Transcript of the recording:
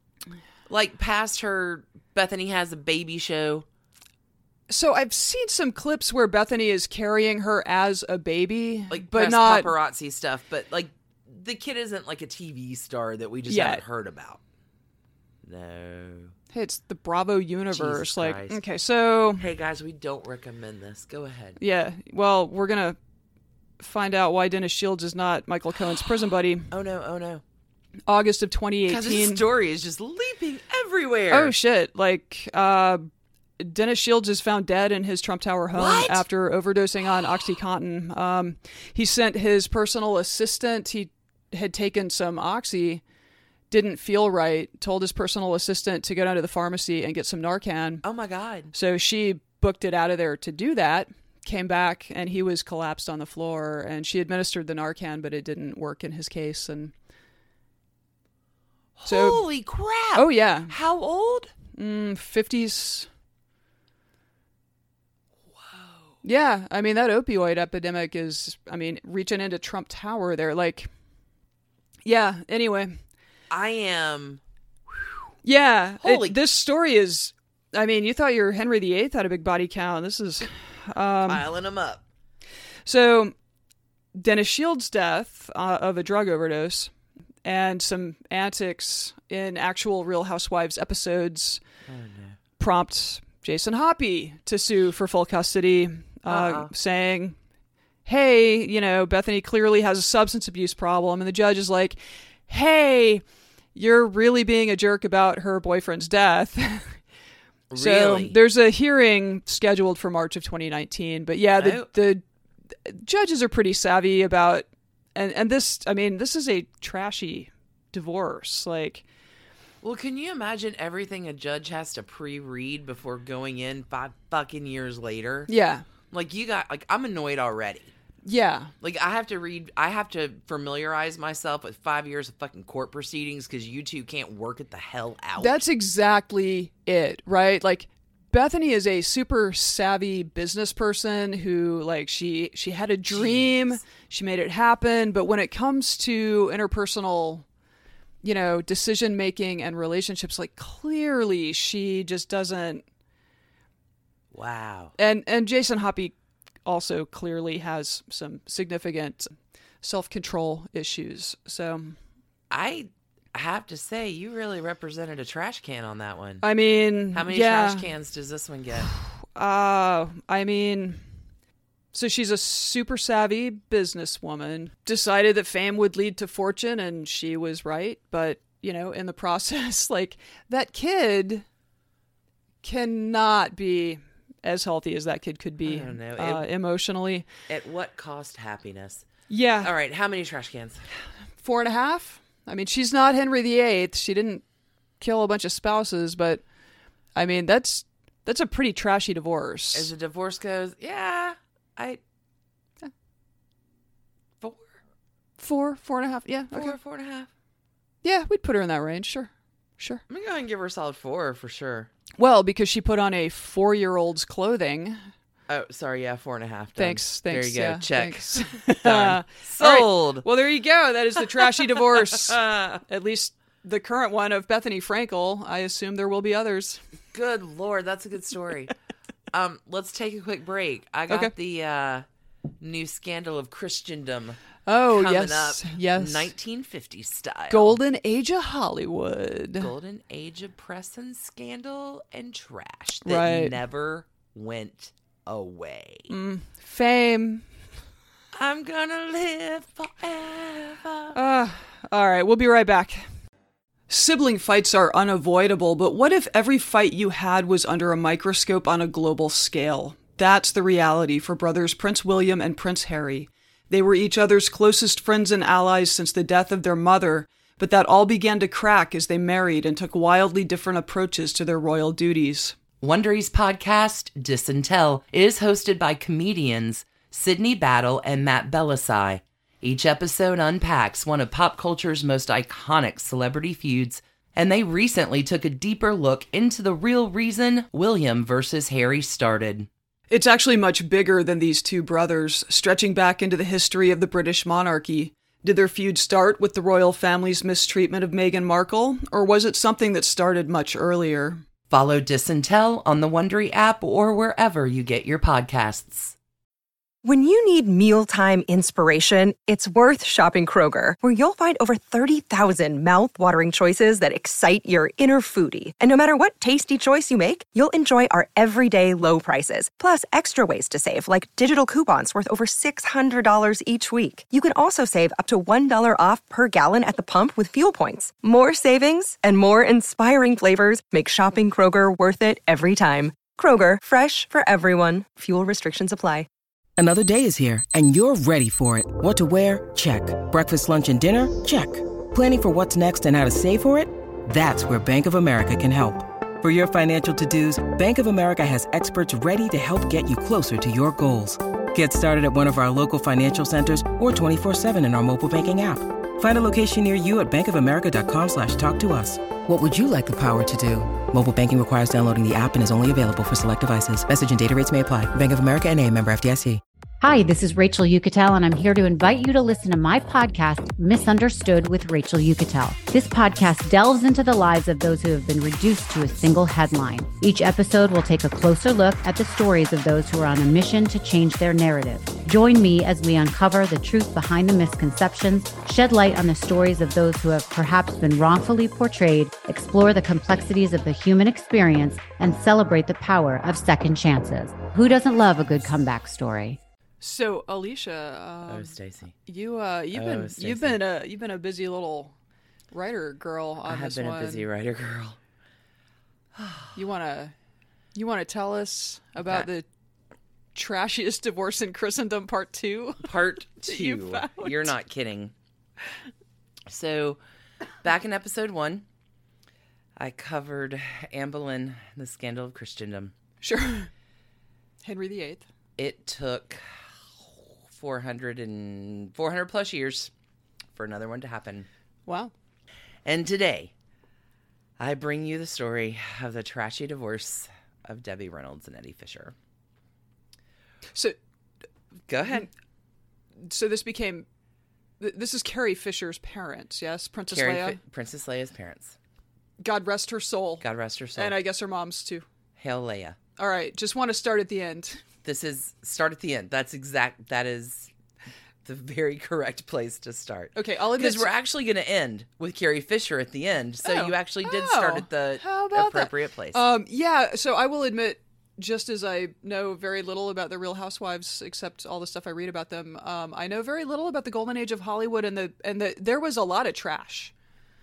Like past her Bethany has a baby show. So I've seen some clips where Bethany is carrying her as a baby, Like but past not paparazzi stuff, but like the kid isn't like a TV star that we just Yet. haven't heard about. No. it's the Bravo universe. Jesus like, Christ. okay, so Hey guys, we don't recommend this. Go ahead. yeah, well, we're gonna find out why Dennis Shields is not Michael Cohen's prison buddy. Oh no, oh no. August of Because this 2018. story is just leaping everywhere. Oh shit! Like, uh, Dennis Shields is found dead in his Trump Tower home What? after overdosing on OxyContin. Um, he sent his personal assistant. He had taken some oxy, didn't feel right. Told his personal assistant to go down to the pharmacy and get some Narcan. oh my god. So she booked it out of there to do that. Came back and he was collapsed on the floor. And she administered the Narcan, but it didn't work in his case. And So- Holy crap. oh yeah, How old? Mm, fifties. Wow. Yeah, I mean that opioid epidemic is, I mean, reaching into Trump Tower. There, like, yeah. Anyway, I am yeah. it- Holy- this story is. I mean, you thought your Henry VIII had a big body count. This is Um, piling them up. so. Dennis Shields' death uh, of a drug overdose and some antics in actual Real Housewives episodes prompt Jason Hoppy to sue for full custody, uh, saying, Hey, you know, Bethany clearly has a substance abuse problem. And the judge is like, Hey, you're really being a jerk about her boyfriend's death. so Really? there's a hearing scheduled for March of 2019. But yeah, the, Oh. the judges are pretty savvy about, and, and this, I mean, this is a trashy divorce. Like, Well, can you imagine everything a judge has to pre-read before going in five fucking years later? yeah, Like you got like I'm annoyed already. yeah. Like I have to read I have to familiarize myself with 5 years of fucking court proceedings cuz you two can't work it the hell out. That's exactly it, right? Like Bethany is a super savvy business person who like she she had a dream, she made it happen, but when it comes to interpersonal you know, decision making and relationships like clearly she just doesn't wow. and and Jason Hoppy also clearly has some significant self-control issues. So, I have to say you really represented a trash can on that one. I mean, How many yeah. trash cans does this one get? Uh, I mean, so she's a super savvy businesswoman, decided that fame would lead to fortune, and she was right. But, you know, in the process, like that kid cannot be as healthy as that kid could be don't know. It- uh, emotionally. At what cost happiness? Yeah. All right, how many trash cans? Four and a half. I mean, she's not Henry VIII. She didn't kill a bunch of spouses, but I mean, that's. That's a pretty trashy divorce. As the divorce goes, yeah, I four, four, four and a half. Yeah, four, okay. four and a half. Yeah, we'd put her in that range, sure. Sure. I'm gonna go ahead and give her a solid four for sure. Well, because she put on a four year old's clothing. Oh, sorry, yeah, four and a half. done. Thanks. Thanks. There you go. yeah, Check. thanks. Done. All right. Sold. Well, there you go. That is the trashy divorce. At least the current one of Bethany Frankel. I assume there will be others. Good lord, that's a good story. um, let's take a quick break. I got Okay. the uh, new scandal of Christendom Oh, coming yes. up. Yes. 1950 style. Golden Age of Hollywood. Golden age of press and scandal and trash that Right. never went away. Fame. I'm gonna live forever. Uh, All right, we'll be right back. Sibling fights are unavoidable, but what if every fight you had was under a microscope on a global scale? That's the reality for brothers Prince William and Prince Harry. They were each other's closest friends and allies since the death of their mother, but that all began to crack as they married and took wildly different approaches to their royal duties. Wondery's podcast, Disentel, is hosted by comedians Sydney Battle, and Matt Belisai. Each episode unpacks one of pop culture's most iconic celebrity feuds, and they recently took a deeper look into the real reason William versus Harry started. It's actually much bigger than these two brothers, stretching back into the history of the British monarchy. Did their feud start with the royal family's mistreatment of Meghan Markle, or was it something that started much earlier? Follow Disintel on the Wondery app or wherever you get your podcasts. When you need mealtime inspiration, it's worth shopping Kroger, where you'll find over 30,000 mouthwatering choices that excite your inner foodie. And no matter what tasty choice you make, you'll enjoy our everyday low prices, plus extra ways to save, like digital coupons worth over $600 each week. You can also save up to $1 off per gallon at the pump with fuel points. More savings and more inspiring flavors make shopping Kroger worth it every time. Kroger, fresh for everyone. Fuel restrictions apply. Another day is here, and you're ready for it. What to wear? Check. Breakfast, lunch, and dinner? Check. Planning for what's next and how to save for it? That's where Bank of America can help. For your financial to-dos, Bank of America has experts ready to help get you closer to your goals. Get started at one of our local financial centers or 24-7 in our mobile banking app. Find a location near you at bankofamerica.com slash talk to us. What would you like the power to do? Mobile banking requires downloading the app and is only available for select devices. Message and data rates may apply. Bank of America and a member FDIC. Hi, this is Rachel Yucatel, and I'm here to invite you to listen to my podcast, Misunderstood with Rachel Yucatel. This podcast delves into the lives of those who have been reduced to a single headline. Each episode will take a closer look at the stories of those who are on a mission to change their narrative. Join me as we uncover the truth behind the misconceptions, shed light on the stories of those who have perhaps been wrongfully portrayed, explore the complexities of the human experience, and celebrate the power of second chances. Who doesn't love a good comeback story? So, Alicia, um, Stacy. you uh, you've Oh, been Stacey. you've been a you've been a busy little writer girl on I have this been one. a busy writer girl. You wanna you wanna tell us Uh, about the trashiest divorce in Christendom part two? Part two. you You found. are not kidding. So, back in episode one, I covered Anne Boleyn, the scandal of Christendom. Sure. Henry VIII. It took 400 and 400 plus years for another one to happen. Wow. And today, I bring you the story of the trashy divorce of Debbie Reynolds and Eddie Fisher. So Go ahead. so this became th- this is Carrie Fisher's parents, yes, Princess Carrie Leia. Fi- Princess Leia's parents. God rest her soul. God rest her soul. and I guess her mom's too. Hail Leia. All right, just want to start at the end. This is start at the end. That's exact. That is the very correct place to start. Okay, I'll admit Because we're actually going to end with Carrie Fisher at the end, so Oh. you actually did start Oh. at the How about that? appropriate place. Um, yeah, so I will admit, just as I know very little about the Real Housewives, except all the stuff I read about them, um, I know very little about the golden age of Hollywood, and the and the there was a lot of trash.